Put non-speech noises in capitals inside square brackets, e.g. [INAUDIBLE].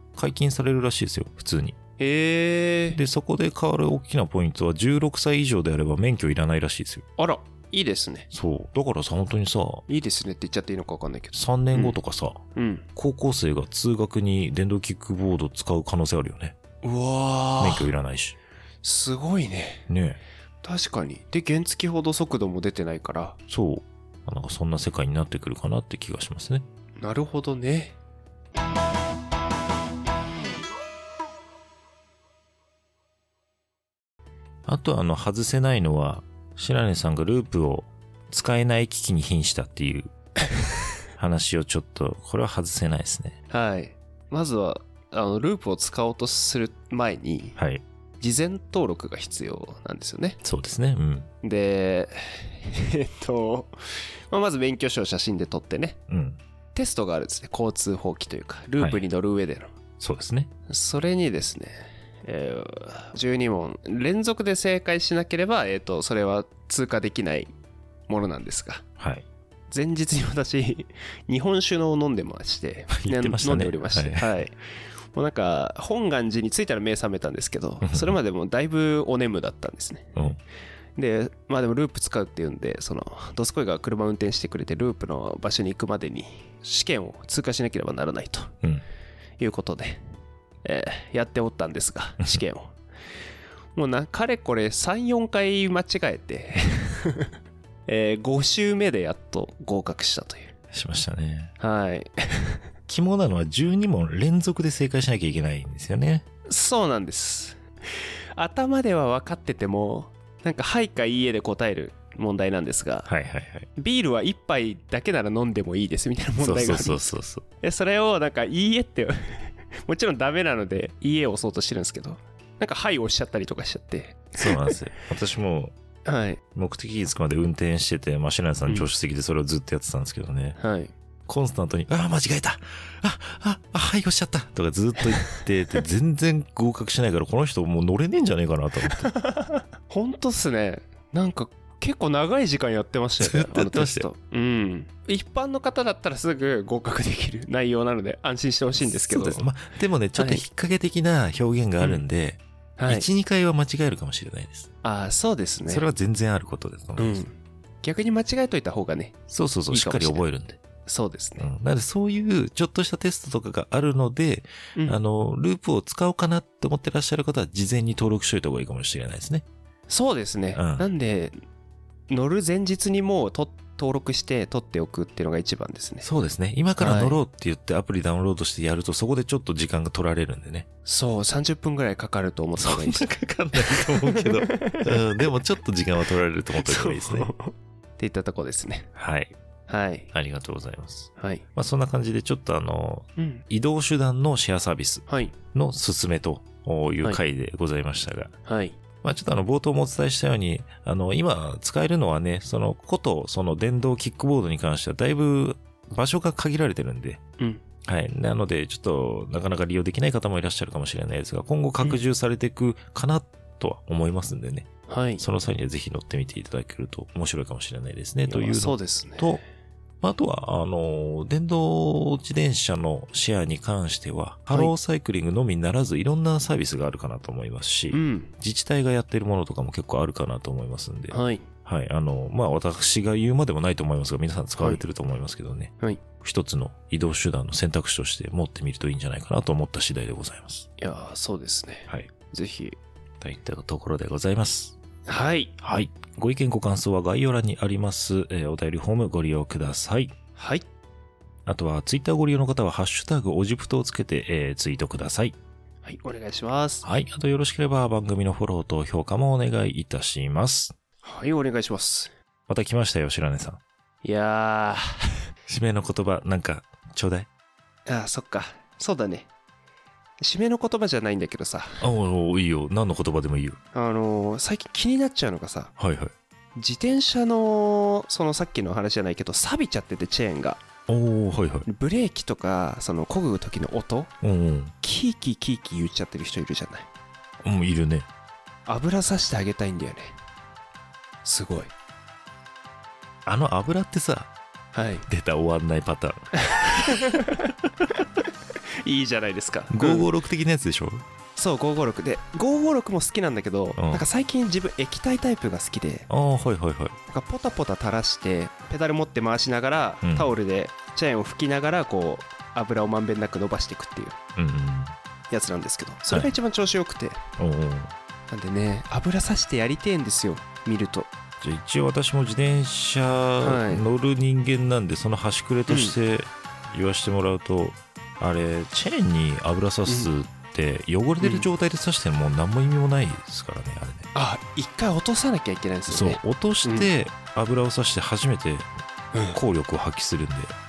解禁されるらしいですよ普通にへえでそこで変わる大きなポイントは16歳以上であれば免許いらないらしいですよあらいいですねそうだからさ本当にさいいですねって言っちゃっていいのか分かんないけど3年後とかさ、うん高校生が通学に電動キックボード使う可能性あるよねうわ免ー許いらないしすごいねね確かにで原付ほど速度も出てないからえそうまあなんかそんな世界になってくるかなって気がしますねなるほどねあとあの外せないのは白根さんがループを使えない機器に瀕したって [LAUGHS] いう話をちょっとこれは外せないですねはいまずはあのループを使おうとする前にはい事前登録が必要なんですよねそうですねうんで [LAUGHS] えっと、まあまず免許証を写真で撮ってねうんテストがあるんですね交通法規というかループに乗る上での、そうですねそれにですね、えー12問連続で正解しなければ、えー、とそれは通過できないものなんですがはい前日に私 [LAUGHS] 日本酒のを飲んでまして、 [LAUGHS] 言ってましたね飲んでおりましてはい、もうなんか本願寺に着いたら目覚めたんですけどそれまでもうだいぶお眠だったんですねうんでまあでもループ使うっていうんでそのドスコイが車運転してくれてループの場所に行くまでに試験を通過しなければならないとうんいうことで、えーやっておったんですが試験をもうなかれこれ34回間違えて、 [LAUGHS] え5週目でやっと合格したというしましたねはい肝なのは12問連続で正解しなきゃいけないんですよねそうなんです頭では分かっててもなんか「はい」か「いいえ」で答える問題なんですがはいはいはいビールは1杯だけなら飲んでもいいですみたいな問そう題そうがあるそうそうそうでそれをなんか「いいえ」って [LAUGHS] もちろんダメなので「いいえ」を押そうとしてるんですけどなんか「はい」押しちゃったりとかしちゃってそうなんですよ私もはい目的地に着くまで運転してて、まあ、白根さん助手席でそれをずっとやってたんですけどね、はいコンスタントに、ああ、間違えたあ、あ、あ、はい、押しちゃったとかずっと言って [LAUGHS] て、全然合格しないから、この人もう乗れねえんじゃねえかなと思って。ほんとっすねなんか結構長い時間やってましたよずっねとやってましたよあのテストうん一般の方だったらすぐ合格できる内容なので安心してほしいんですけどそうです。まあ、でもね、ちょっとはい引っ掛け的な表現があるんで、はい、 1、2回は間違えるかもしれないです。ああそうですねそれは全然あることですのうで、ん逆に間違えといた方がねそうそうそう、いいしかっもかりしれない覚えるんで。そうですうね、ん、なので、そういうちょっとしたテストとかがあるので、うんあの、ループを使おうかなって思ってらっしゃる方は、事前に登録しといた方がいいかもしれないですね。そうですね、うんなんで乗る前日にもうと登録して取っておくっていうのが一番ですねそうですね。今から乗ろうって言ってアプリダウンロードしてやると、そこでちょっと時間が取られるんでね。そう30分ぐらいかかると思ったそ方んがないいですかかんないと思うけ [LAUGHS] ど、うん、でもちょっと時間は取られると思っておいた方がいいですねそ。うっていったとこですねはい。はいありがとうございます。はいまあそんな感じでちょっとあの、うん移動手段のシェアサービスはいの勧めという回でございましたが、はいまあちょっとあの冒頭もお伝えしたように、あの今使えるのはね、そのことその電動キックボードに関してはだいぶ場所が限られてるんで、うんはい。なので、ちょっと、なかなか利用できない方もいらっしゃるかもしれないですが、今後拡充されていくかなとは思いますんでね。はいその際にはぜひ乗ってみていただけると面白いかもしれないですね。というそのうですねと、まああとは、あの、電動自転車のシェアに関しては、ハローサイクリングのみならず、いろんなサービスがあるかなと思いますし、うん自治体がやってるものとかも結構あるかなと思いますんで、はいはい。あの、まあ、私が言うまでもないと思いますが、皆さん使われてると思いますけどね。はいはい一つの移動手段の選択肢として持ってみるといいんじゃないかなと思った次第でございます。いやーそうですねはい。ぜひといったところでございます。はいはい。ご意見ご感想は概要欄にあります、えーお便りフォームご利用ください。はいあとは、ツイッターご利用の方は、ハッシュタグ、オジプトをつけて、えーツイートください。はい、お願いします。はい。あとよろしければ番組のフォローと評価もお願いいたします。はい、お願いします。また来ましたよ、白根さん。いや締めの言葉、なんか、ちょうだい。ー、あー、そっか。そうだね。締めの言葉じゃないんだけどさ、あおういいよ。何の言葉でもいいよ。あのー最近気になっちゃうのがさ、はいはい。自転車の、そのさっきの話じゃないけど、錆びちゃってて、チェーンが。おおはいはい。ブレーキとか、その、漕ぐ時の音、うん、うん。キーキーキーキー言っちゃってる人いるじゃない。うん、いるね。油さしてあげたいんだよね。すごい。あの油ってさ、はい。出た終わんないパターいいじゃないですか。ン。556的なやつでしょ、そう556で556も好きなんだけど、うんなんか最近自分液体タイプが好きでああ、はいはいはい。なんかポタポタ垂らしてペダル持って回しながら、うんタオルでチェーンを拭きながらこう油をまんべんなく伸ばしていくっていううんやつなんですけどそれが一番調子よくて、うん。おうおうなんでね油さしてやりてえんですよ見るとじゃあ一応私も自転車い乗る人間なんで、その端くれとして言わしてもらうと、あれ、チェーンに油さすって、汚れてる状態でさしても何も意味もないですからね、あれね。あ一回落とさなきゃいけないんですそようね、落として油をさして初めてうん、効力を発揮するんで、